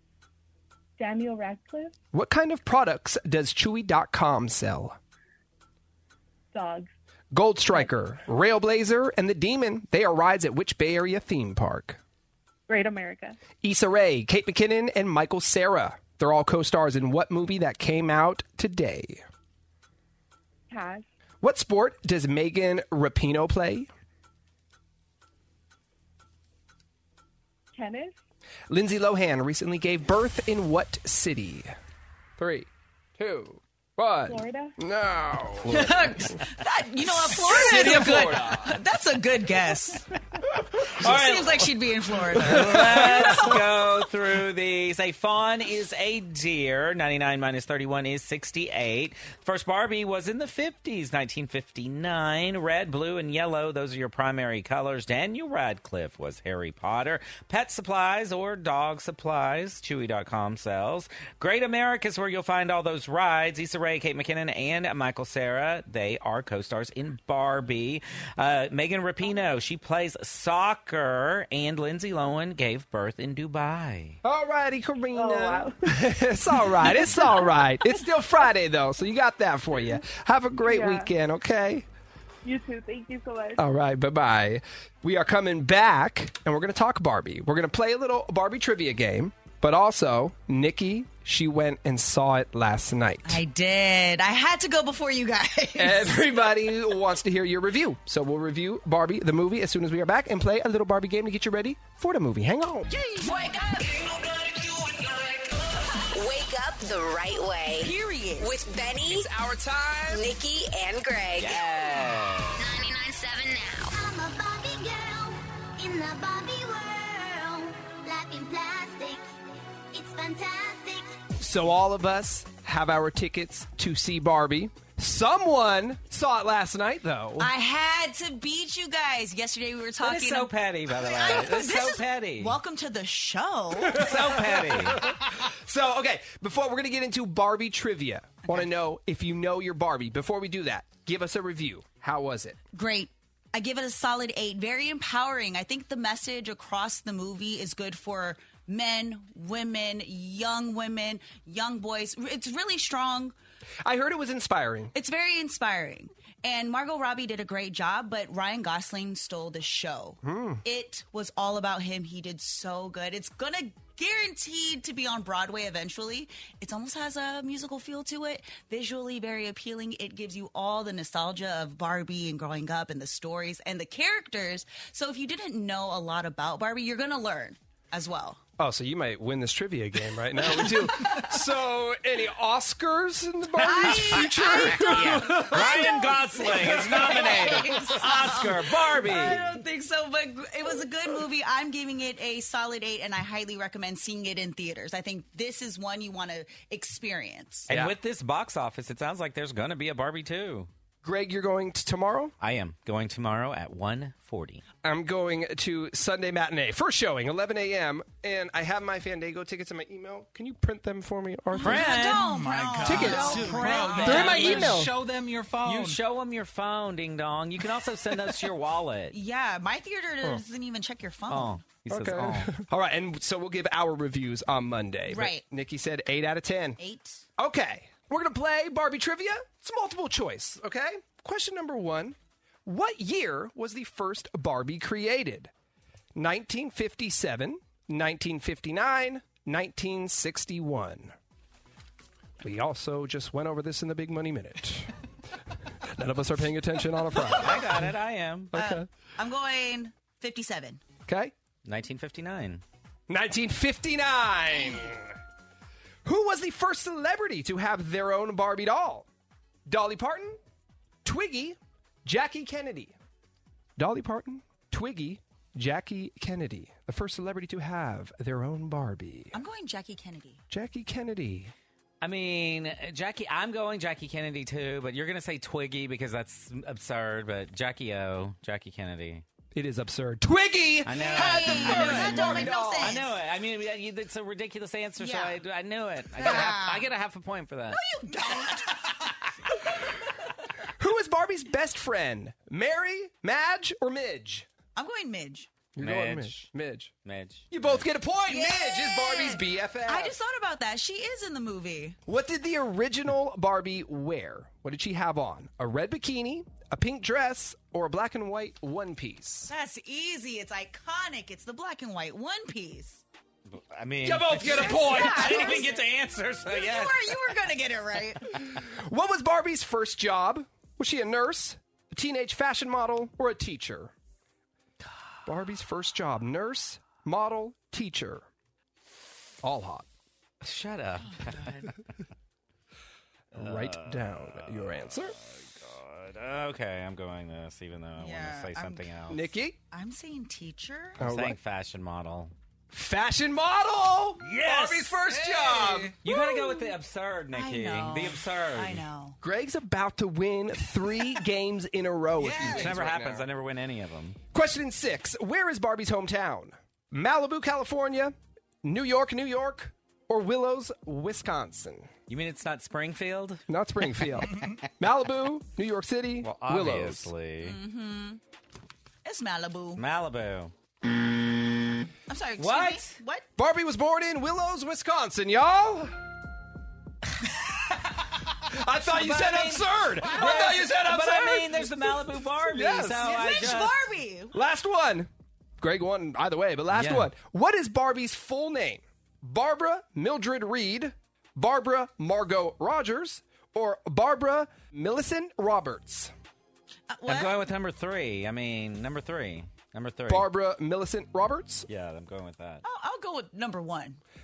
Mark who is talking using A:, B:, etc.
A: Daniel Radcliffe.
B: What kind of products does Chewy.com sell?
A: Dogs.
B: Gold Striker, Railblazer, and the Demon. They are rides at which Bay Area theme park?
A: Great America.
B: Issa Rae, Kate McKinnon, and Michael Sarah. They're all co stars in what movie that came out today?
A: Pass.
B: What sport does Megan Rapino play?
A: Tennis.
B: Lindsay Lohan recently gave birth in what city? Three, two, one.
A: Florida.
B: No.
C: That- you know what? Florida
B: City
C: is a
B: of
C: good. That's a good guess. She seems like she'd be in Florida.
D: Let's go through these. A fawn is a deer. 99 minus 31 is 68. First Barbie was in the 50s, 1959. Red, blue, and yellow, those are your primary colors. Daniel Radcliffe was Harry Potter. Pet supplies or dog supplies, Chewy.com sells. Great America is where you'll find all those rides. Issa Rae, Kate McKinnon, and Michael Sarah. They are co stars in Barbie. Uh, Megan Rapino, she plays soccer, and Lindsay Lohan gave birth in Dubai.
B: All righty, Karina. it's all right. It's all right. It's still Friday, though, so you got that for you. Have a great
A: Yeah.
B: weekend, okay?
A: You too. Thank you so much.
B: All right, bye bye. We are coming back and we're going to talk Barbie. We're going to play a little Barbie trivia game, but also, Nikki, she went and saw it last night.
C: I did. I had to go before you guys.
B: Everybody wants to hear your review. So we'll review Barbie, the movie, as soon as we are back and play a little Barbie game to get you ready for the movie. Hang on.
E: Wake up. Wake up the right way. Period. With Benny. It's our time. Nikki and Greg. Yeah. 99.7 now.
F: I'm a Barbie girl in the Barbie world. Life in plastic, it's fantastic.
B: So all of us have our tickets to see Barbie. Someone saw it last night, though.
C: I had to beat you guys. Yesterday we were talking.
D: That is so petty, by the way. That's
C: This
D: so
C: is-
D: petty.
C: Welcome to the show.
D: so petty.
B: So, okay, before we're going to get into Barbie trivia, want to know if you know your Barbie. Before we do that, give us a review. How was it?
C: Great. I give it a solid eight. Very empowering. I think the message across the movie is good for men, women, young women, young boys. It's really strong.
B: I heard it was inspiring.
C: It's very inspiring. And Margot Robbie did a great job, but Ryan Gosling stole the show. It was all about him. He did so good. It's going to guaranteed to be on Broadway eventually. It almost has a musical feel to it. Visually very appealing. It gives you all the nostalgia of Barbie and growing up and the stories and the characters. So if you didn't know a lot about Barbie, you're going to learn as well.
B: Oh, so you might win this trivia game right now. We do. so, any Oscars in the Barbie's future?
D: Ryan Gosling is nominated. Oscar,
C: I
D: Barbie.
C: don't think so, but gr- it was a good movie. I'm giving it a solid eight, and I highly recommend seeing it in theaters. I think this is one you want to experience.
D: And with this box office, it sounds like there's going to be a Barbie too.
B: Greg, you're going to tomorrow?
D: I am going tomorrow at 1:40.
B: I'm going to Sunday matinee. First showing, 11 a.m. And I have my Fandango tickets in my email. Can you print them for me, Arthur?
C: Oh my God.
B: Tickets.
C: Don't
B: Bro,
C: brag.
B: They're in my email.
G: Show them your phone.
D: You show them your phone, ding dong. You can also send us your wallet.
C: Yeah, my theater doesn't even check your phone.
D: Oh, he says, oh.
B: All right, and so we'll give our reviews on Monday. but
C: Right.
B: Nikki said eight out of ten.
C: Eight.
B: Okay, we're gonna play Barbie trivia. It's multiple choice. Okay. Question number one: What year was the first Barbie created? 1957, 1959, 1961. We also just went over this in the Big Money Minute. None of us are paying attention on a Friday.
D: I got it. I am.
B: Okay.
C: I'm going 57.
B: Okay.
D: 1959.
B: 1959. Who was the first celebrity to have their own Barbie doll? Dolly Parton, Twiggy, Jackie Kennedy, Dolly Parton, Twiggy, Jackie Kennedy, the first celebrity to have their own Barbie.
C: I'm going Jackie Kennedy.
B: Jackie Kennedy.
D: I mean, Jackie, I'm going Jackie Kennedy too, but you're going to say Twiggy because that's absurd. But Jackie O, Jackie Kennedy.
B: It is absurd. Twiggy
D: I know.
B: had the
D: I knew
B: first
D: it.
B: Barbie doll.
D: I know it. I mean, yeah, you- it's a ridiculous answer, so I, I knew it.
B: Ah.
D: I get, a half, I get a half a point for that.
B: Who is Barbie's best friend? Mary, Madge, or Midge?
C: I'm going Midge.
B: You're going Midge. Midge.
D: Midge.
B: You both get a point.
C: Yeah.
B: Midge is Barbie's BFF.
C: I just thought about that. She is in the movie.
B: What did the original Barbie wear? What did she have on? A red bikini, a pink dress, or a black and white one piece?
C: That's easy. It's iconic. It's the black and white One Piece.
D: I mean,
B: You both get a
C: Yes,
B: point.
C: yeah,
D: I didn't
C: yes.
D: even get to answer, so yes.
C: You were, you were going to get it right.
B: What was Barbie's first job? Was she a nurse, a teenage fashion model, or a teacher? Barbie's first job nurse, model, teacher. All hot.
D: Shut up.
B: Write down your answer.
D: God. Okay, I'm going this, even though I
C: Yeah,
D: want to say
C: I'm-
D: something else.
B: Nikki?
C: I'm saying teacher.
D: I'm
B: All
D: saying
B: right.
D: fashion model.
B: Fashion model!
D: Yes!
B: Barbie's first
D: Hey!
B: job!
D: You gotta go with the absurd, Nikki.
B: know.
D: The absurd.
B: I
C: know.
B: Greg's about to win three games in a row. if you
D: It
B: lose
D: never
B: right
D: happens.
B: now.
D: I never win any of them.
B: Question six Where is Barbie's hometown? Malibu, California, New York, New York, or Willows, Wisconsin?
D: You mean it's not Springfield?
B: Not Springfield. Malibu, New York City, Willows.
D: Obviously.
C: Mm-hmm. It's Malibu.
B: Oh,
D: Malibu.
C: I'm sorry. excuse
B: What?
C: me? What?
B: Barbie was born in Willows, Wisconsin, y'all. I thought you
D: But
B: said
D: I mean-
B: absurd. I
D: Yes,
B: thought you said absurd.
D: But I mean, there's the Malibu Barbie.
B: Yes.
D: So I
C: Which
D: just,
C: Barbie?
B: Last one. Greg won either way, but last
D: Yeah.
B: one. What is Barbie's full name? Barbara Mildred Reed, Barbara Margot Rogers, or Barbara Millicent Roberts?
C: Uh,
D: I'm going with number three. I mean, number three. Number three.
B: Barbara Millicent Roberts?
D: Yeah, I'm going with that.
C: Oh, I'll go with number one.